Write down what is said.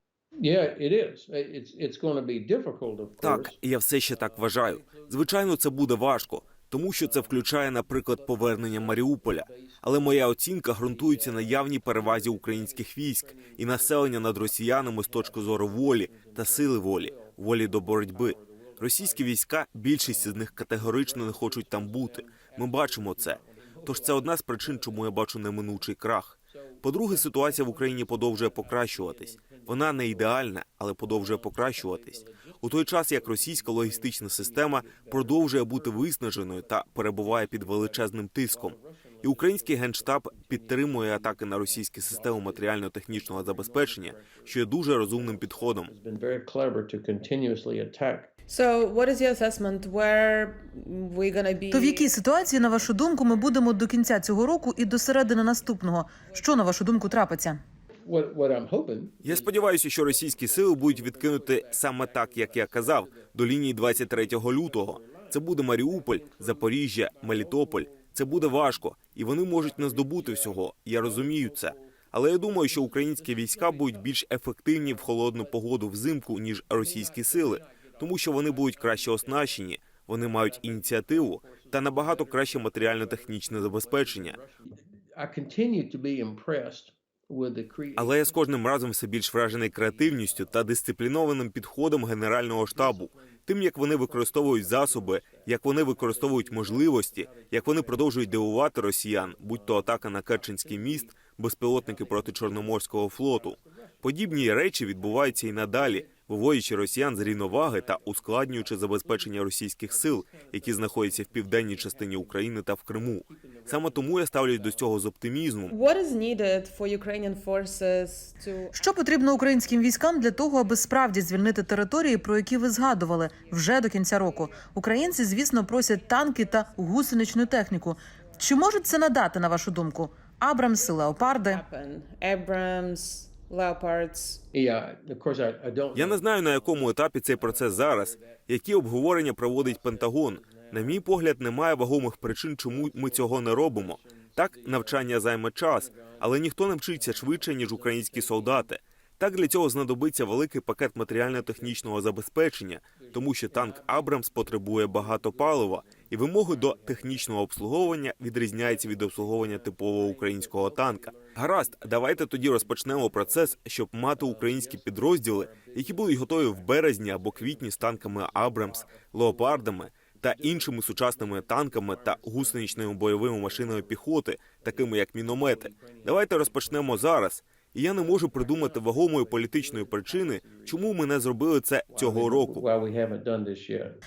Так, я все ще так вважаю. Звичайно, це буде важко, тому що це включає, наприклад, повернення Маріуполя. Але моя оцінка ґрунтується на явній перевазі українських військ і населення над росіянами з точки зору волі та сили волі, волі до боротьби. Російські війська, більшість з них категорично не хочуть там бути. Ми бачимо це. Тож це одна з причин, чому я бачу неминучий крах. По-друге, ситуація в Україні подовжує покращуватись. Вона не ідеальна, але подовжує покращуватись. У той час як російська логістична система продовжує бути виснаженою та перебуває під величезним тиском. І український генштаб підтримує атаки на російські системи матеріально-технічного забезпечення, що є дуже розумним підходом. It's been very clever to continuously attack. So, what is your assessment? Where we gonna be? То в якій ситуації, на вашу думку, ми будемо до кінця цього року і до середини наступного? Що на вашу думку трапиться? Я сподіваюся, що російські сили будуть відкинути саме так, як я казав, до лінії 23 лютого. Це буде Маріуполь, Запоріжжя, Мелітополь. Це буде важко, і вони можуть не здобути всього. Я розумію це. Але я думаю, що українські війська будуть більш ефективні в холодну погоду взимку ніж російські сили, тому що вони будуть краще оснащені, вони мають ініціативу та набагато краще матеріально-технічне забезпечення. Але я з кожним разом все більш вражений креативністю та дисциплінованим підходом генерального штабу, тим як вони використовують засоби, як вони використовують можливості, як вони продовжують дивувати росіян, будь то атака на Керченський міст, безпілотники проти Чорноморського флоту. Подібні речі відбуваються і надалі, виводячи росіян з рівноваги та ускладнюючи забезпечення російських сил, які знаходяться в південній частині України та в Криму. Саме тому я ставлюсь до цього з оптимізмом. Що потрібно українським військам для того, аби справді звільнити території, про які ви згадували вже до кінця року? Українці, звісно, просять танки та гусеничну техніку. Чи можуть це надати, на вашу думку? Абрамси, леопарди? Я не знаю на якому етапі цей процес зараз, які обговорення проводить Пентагон. На мій погляд, немає вагомих причин, чому ми цього не робимо. Так, навчання займе час, але ніхто не вчиться швидше, ніж українські солдати. Так для цього знадобиться великий пакет матеріально-технічного забезпечення, тому що танк Абрамс потребує багато палива, і вимоги до технічного обслуговування відрізняються від обслуговування типового українського танка. Гаразд, давайте тоді розпочнемо процес, щоб мати українські підрозділи, які будуть готові в березні або квітні з танками Абрамс, леопардами та іншими сучасними танками та гусеничними бойовими машинами піхоти, такими як міномети. Давайте розпочнемо зараз. І я не можу придумати вагомої політичної причини, чому ми не зробили це цього року.